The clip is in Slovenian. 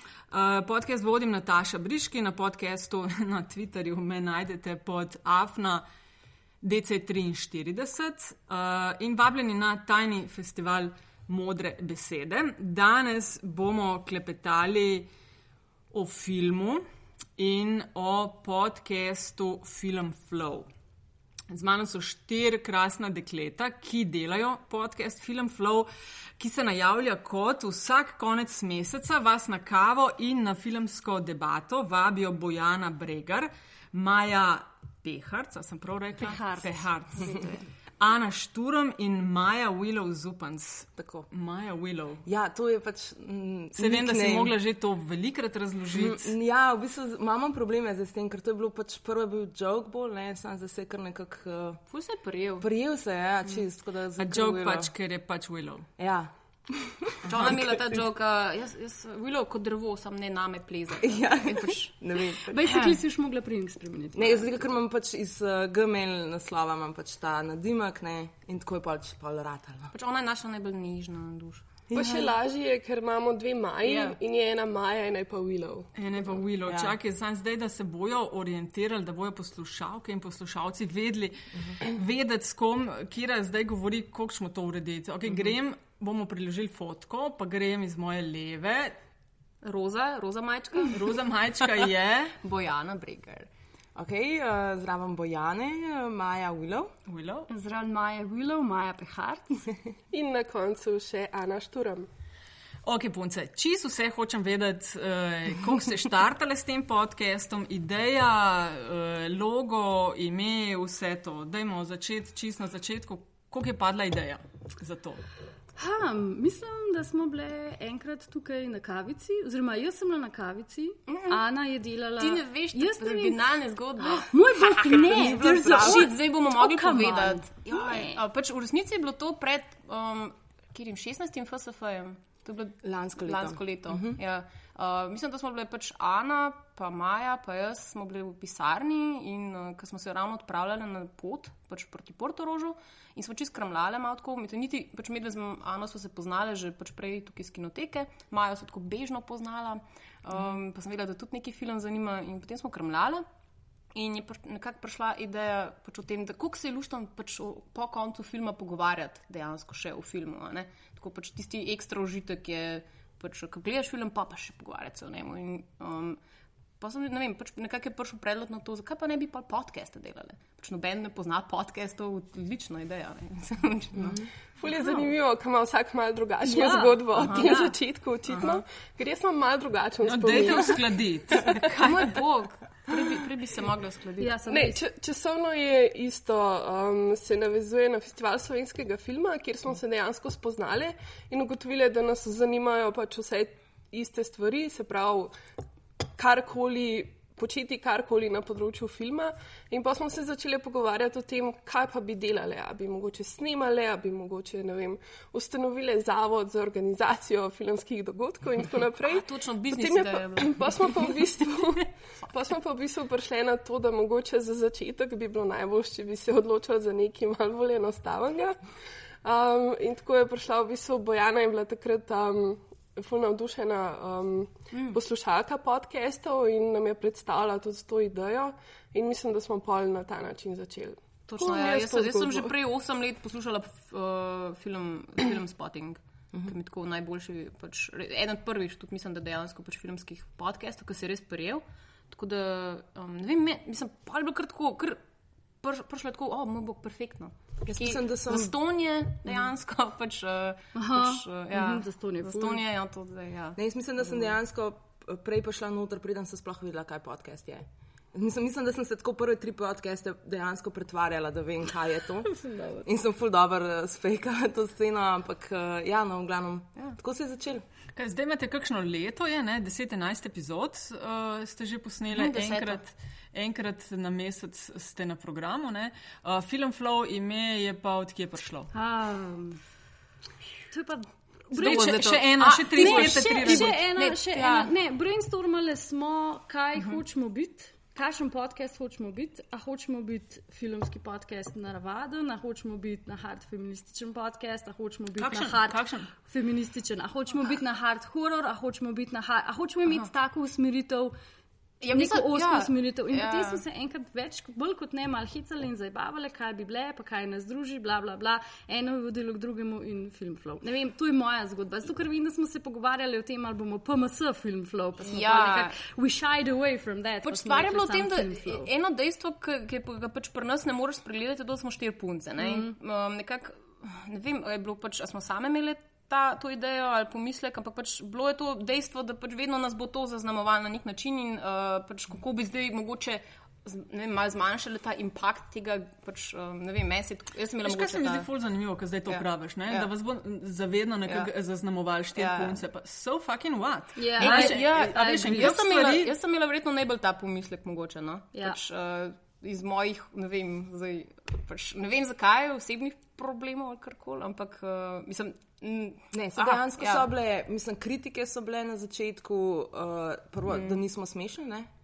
Uh, podcast vodim Nataša Briški, na podkastu na Twitterju me najdete pod Afna DC43 uh, in vabljeni na tajni festival Modre besede. Danes bomo klepetali o filmu in o podkastu Film Flow. Z mano so štiri krasna dekleta, ki delajo podcast Film Flow, ki se najavlja kot vsak konec meseca vas na kavo in na filmsko debato vabijo Bojana Bregar, Maja Peharc, sem prav rekla? Peharc. Peharc. Ana Šturom in Maja Willow Zupans. Tako. Maja Willow. Ja, to je pač. Mm, Se vem, da si mogla že to velikrat razložiti. Mm, Ja, v bistvu imamo probleme z tem, ker to je bilo pač prvo je bil joke bolj, ne, sam zdaj se je kar nekako uh, Ful se je prijel. prijel se, ja, čist, tako da A zdaj joke pač, ker je pač Willow. Ja. Če ona imela ta jok, jaz, jaz Willow kot drevo, sam ne name pleza. Ja. In pač, Ne vem. Basically si už mogla prijem spremeniti. Ne, zdaj, ker imam pač iz uh, Gmail naslova, imam pač ta nadimek, ne, in tako je pač pol ratalo. pač ona je naša najbolj nežna duša. Pa še lažje je, ker imamo dve maji Ja. in je ena maja, ena je pa Willow. Ene pa Willow, Ja. ja. čakaj, sam zdaj, da se bojo orientirali, da bojo poslušalke in poslušalci vedeli, uh -huh. vedeti, s kom, kira zdaj govori, kako smo to uredili. Okay, uh -huh. Grem, bomo priložili fotko, pa grem iz moje leve. Roza, roza majčka, Roza majčka je Bojana Breger. Ok, uh, zraven Bojane, uh, Maja Willow. Willow. Zraven Maja Willow, Maja Pehart. In na koncu še Ana Šturam. Ok, punce, čisto vse hočem vedeti, uh, kako ste štartali s tem podcastom, ideja, uh, logo, ime, vse to. Dajmo začeti čisto na začetku. Kako je padla ideja za to? Ha, mislim, da smo bile enkrat tukaj na kavici, oziroma jaz sem bila na kavici, Ana je delala. Ti ne veš, jaz ne vem. originalne zgodbe. Moj bog, ne, to prav. Šit, zdaj bomo mogli Oh, povedati. Ne. Jaj, a, pač v resnici je bilo to pred um, kjerim, 16. FSF-jem. To je bilo Lansko leto. Lansko leto. Uh -huh. ja. uh, mislim, da smo bile pač Ana, pa Maja, pa jaz smo bili v pisarni in uh, ko smo se ravno odpravljali na pot pač proti Portorožu in smo čist kramljali malo tako. mi to Niti, pač medve z Ano smo se poznali že pač prej tukaj iz kinoteke, Majo so tako bežno poznala, um, pa sem vedela, da tudi neki film zanima in potem smo kramljali. In je priš- nekako prišla ideja pač o tem, da kako se je luštam pač po koncu filma pogovarjati dejansko še o filmu. Tako pač tisti ekstra užitek je, pač, ko gledaš film, pa pa še pogovarjati se o njemu. In, um, pa sem, ne vem, pač nekako je prišel predlog na to, zakaj pa ne bi pa podcaste delali. Pač noben ne pozna podcastov, odlična ideja. No. Ful je zanimivo, ker ima vsak malo drugačno Ja. zgodbo Aha. tem Ja. začetku, očitno. Ker jaz imam malo drugačen No, spomin. dajte uskladiti. Moj bog, prej bi, prej bi se mogla uskladiti. Ja, sem Ne, če, časovno je isto, um, se navezuje na festival slovenskega filma, kjer smo se dejansko spoznali in ugotovili, da nas zanimajo pač vse iste stvari, se pravi, karkoli. Početi karkoli na področju filma, in pa smo se začeli pogovarjati o tem, kaj pa bi delali. A bi mogoče snemali, a bi mogoče vem, ustanovili zavod za organizacijo filmskih dogodkov in tako naprej. A, točno, biznis je je pa, bila. pa smo pa v bistvu, pa smo pa v bistvu prišli na to, da mogoče za začetek bi bilo najbolj, če bi se odločili za nekaj malo bolj enostavnega. Um, in tako je prišla v bistvu Bojana in bila takrat um, fulno navdušena um, mm. poslušalka podcastov in nam je predstavila tudi to idejo. In mislim, da smo pol na ta način začeli. Točno, Tako ja. jaz, sem- jaz sem že prej 8 let poslušala uh, film, film Spotting. Ki mi tako najboljši, pač, eden od prvih, tudi mislim, da dejansko pač filmskih podcastov, ki se je res prijel. Tako da, um, ne vem, me, mislim, pa je bilo kar tako, kar prišlo tako, o, moj bog, perfektno. Mislim, da sem- Zastonj je dejansko, pač, uh, pač uh, ja, mhm, zastonj je ful. zastonj je, ja, to zdaj, ja. Ne, jaz mislim, da sem dejansko prej prišla noter, preden sem sploh videla, kaj podcast je. Mislim, mislim, da sem se tako prve tri podcaste dejansko pretvarjala, da vem, kaj je to. In sem full dobro spejkala to sceno, ampak ja, no, v glavnem, ja. tako se je začel. Kaj, zdaj imate kakšno leto, je 10-11 epizod, uh, ste že posneli Mm, enkrat. Enkrat na mesec ste na programu. Uh, Film Flow ime je pa odkje prišlo. Um, to je pa. Zdaj, bo še, to? še eno, A, še tri, Ne, še, tri še ena, Ne, še ja. ena. Ne, brainstormali smo, kaj uh -huh. hočemo biti. Kakšen podcast hočemo biti? A hočemo biti filmski podcast na Ravadu, a hočemo biti na hard feminističen podcast, a hočemo biti Kakšen? na hard Kakšen? feminističen, a hočemo biti na hard horror, a hočemo biti na hard, a hočemo imeti tako usmeritev. Ja, Neko mislim, osko ja, usmeritev. In ja. potem smo se enkrat več, bolj kot ne, malo hecali in zabavali, kaj bi bile, pa kaj nas druži, bla, bla, bla. Eno je vodilo k drugemu in film flow. Ne vem, to je moja zgodba. Zato, ker vem, da smo se pogovarjali o tem, ali bomo PMS film flow, pa smo Ja. nekako, we shied away from that. pa Pač stvar je bilo v tem, da eno dejstvo, ki ga pač pri nas ne moreš spregledati, da smo štiri punce. Ne, mm. um, nekak, ne vem, je bilo pač, smo same imeli ta, to idejo ali pomislek, ampak pač bilo je to dejstvo, da pač vedno nas bo to zaznamovalo na nek način in uh, pač kako bi zdaj mogoče. vem, malo zmanjšali ta impakt tega, pač, um, ne vem, Veš, kaj se mi zdi ta- ful zanimivo, ko zdaj to Ja. praviš, ne? Ja. da vas bo zavedno nekako Ja. zaznamoval štiri Ja. punce. Pa so fucking what? Ja. A veš, Ja, a veš, en Jaz kup sem, imela, stvari- jaz sem imela verjetno najbolj ta pomislek, mogoče. No? Ja. Pač, uh, iz mojih, ne vem, zdaj, pač, ne vem zakaj, osebnih problemov ali karkoli, ampak uh, mislim. Ne, so aha, dejansko ja. so bile, mislim, kritike so bile na začetku, uh, prvo, mm. da nismo smešni, ne?